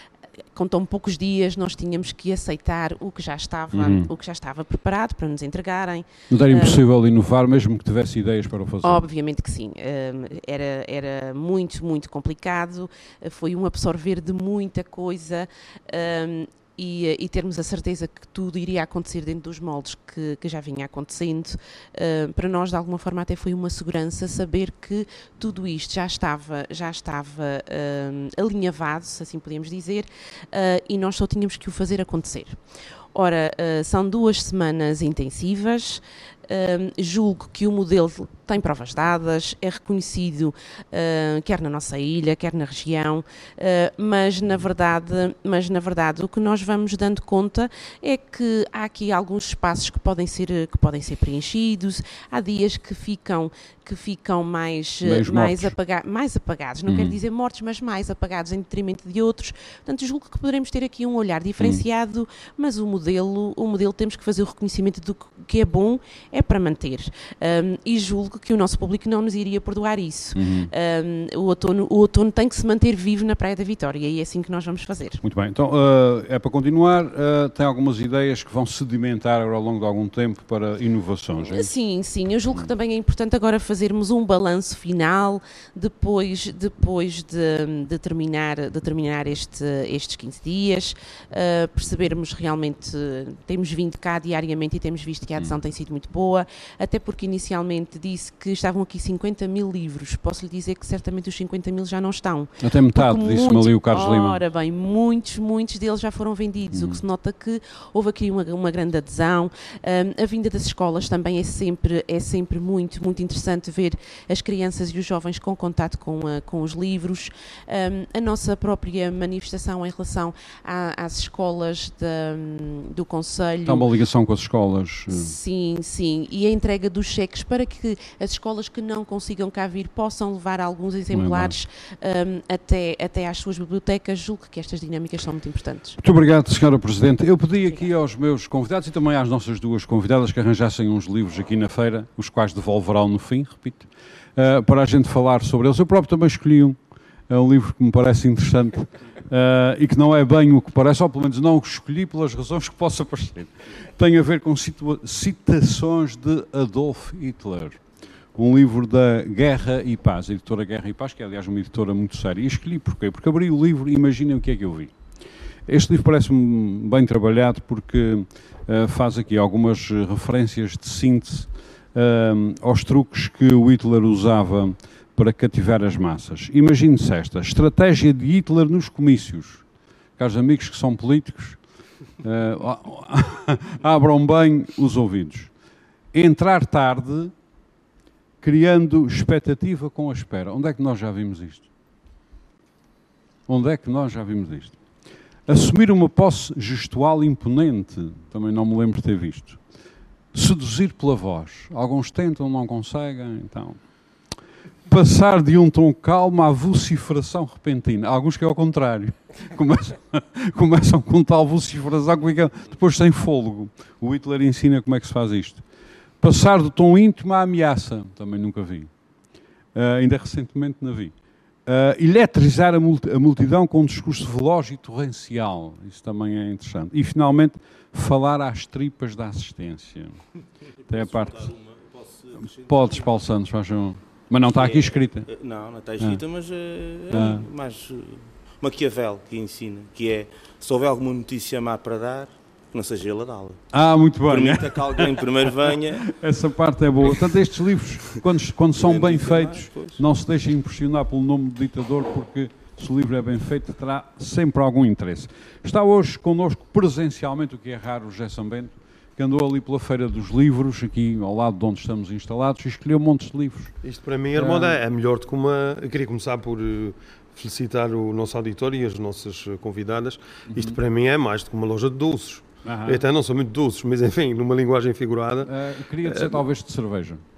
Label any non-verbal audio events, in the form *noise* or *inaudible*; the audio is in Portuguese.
com tão poucos dias nós tínhamos que aceitar o que já estava, uhum. o que já estava preparado para nos entregarem. Não era impossível uh, inovar mesmo que tivesse ideias para o fazer? Obviamente que sim. Uh, era, era muito, muito complicado. Uh, foi um absorver de muita coisa e, e, termos a certeza que tudo iria acontecer dentro dos moldes que, que já vinha acontecendo, uh, para nós de alguma forma até foi uma segurança saber que tudo isto já estava, já estava uh, alinhavado, se assim podemos dizer, uh, e nós só tínhamos que o fazer acontecer. Ora, são duas semanas intensivas, julgo que o modelo tem provas dadas, é reconhecido uh, quer na nossa ilha, quer na região, uh, mas, na verdade, mas na verdade o que nós vamos dando conta é que há aqui alguns espaços que podem ser, que podem ser preenchidos, há dias que ficam, que ficam mais, mais, apaga mais apagados, não uhum. quero dizer mortos, mas mais apagados em detrimento de outros. Portanto, julgo que poderemos ter aqui um olhar diferenciado, uhum. mas o modelo modelo, o modelo temos que fazer o reconhecimento do que é bom, é para manter. Um, e julgo que o nosso público não nos iria perdoar isso. Uhum. Um, o, outono, o outono tem que se manter vivo na Praia da Vitória e é assim que nós vamos fazer. Muito bem, então uh, é para continuar, uh, tem algumas ideias que vão sedimentar ao longo de algum tempo para inovações, é? Sim, sim, eu julgo que também é importante agora fazermos um balanço final depois, depois de, de terminar, de terminar este, estes 15 dias, uh, percebermos realmente, temos vindo cá diariamente e temos visto que a adesão hum. tem sido muito boa, até porque inicialmente disse que estavam aqui 50 mil livros, posso lhe dizer que certamente os 50 mil já não estão. Até metade, disse-me ali o Carlos Lima. Ora bem, muitos, muitos deles já foram vendidos, hum. o que se nota que houve aqui uma, uma grande adesão, um, a vinda das escolas também é sempre, é sempre muito, muito interessante ver as crianças e os jovens com contato com, a, com os livros, um, a nossa própria manifestação em relação a, às escolas da, do Conselho. Há uma ligação com as escolas. Eh. Sim, sim, e a entrega dos cheques para que as escolas que não consigam cá vir possam levar alguns exemplares um, até, até às suas bibliotecas. Julgo que estas dinâmicas são muito importantes. Muito obrigado, Sra. Presidente. Eu pedi aqui aos meus convidados e também às nossas duas convidadas que arranjassem uns livros aqui na feira, os quais devolverão no fim, repito, uh, para a gente falar sobre eles. Eu próprio também escolhi um. É um livro que me parece interessante uh, e que não é bem o que parece, ou pelo menos não o escolhi pelas razões que possa parecer. Tem a ver com citações de Adolf Hitler. Um livro da Guerra e Paz, a editora Guerra e Paz, que é aliás uma editora muito séria. E escolhi porquê? Porque abri o livro e imaginem o que é que eu vi. Este livro parece-me bem trabalhado porque uh, faz aqui algumas referências de síntese uh, aos truques que o Hitler usava para cativar as massas. Imagine-se esta, estratégia de Hitler nos comícios. Caros amigos que são políticos, *laughs* uh, abram bem os ouvidos. Entrar tarde, criando expectativa com a espera. Onde é que nós já vimos isto? Onde é que nós já vimos isto? Assumir uma posse gestual imponente, também não me lembro de ter visto. Seduzir pela voz. Alguns tentam, não conseguem, então passar de um tom calmo à vociferação repentina. Há alguns que é ao contrário. *laughs* Começam, começam com tal vociferação que ficam depois sem fôlego. O Hitler ensina como é que se faz isto. Passar do tom íntimo à ameaça. Também nunca vi. Uh, ainda recentemente não vi. Uh, eletrizar a, multidão com um discurso veloz e torrencial. Isso também é interessante. E, finalmente, falar às tripas da assistência. Tem a parte... Podes, Paulo Santos, faz um... Mas não está aqui é, escrita. Eh, não, não está escrita, ah. mas eh, é ah. mais eh, Maquiavel que ensina, que é se houver alguma notícia má para dar, não seja ele a dá-la. Ah, muito bem. Permita que alguém primeiro venha. *laughs* Essa parte é boa. Portanto, estes livros, quando, quando são bem feitos, não se deixem impressionar pelo nome do ditador, porque se o livro é bem feito, terá sempre algum interesse. Está hoje connosco presencialmente, o que é raro, o José Sambento, que andou ali pela Feira dos Livros, aqui ao lado de onde estamos instalados, e escolheu montes de livros. Isto para mim, Armando, é, é melhor do que uma. Eu queria começar por eh, felicitar o nosso auditório e as nossas eh, convidadas. Uhum. Isto para mim é mais do que uma loja de doces. Uhum. Eu até não sou muito doces, mas *laughs* enfim, numa linguagem figurada. Uh, queria dizer uh, talvez de cerveja.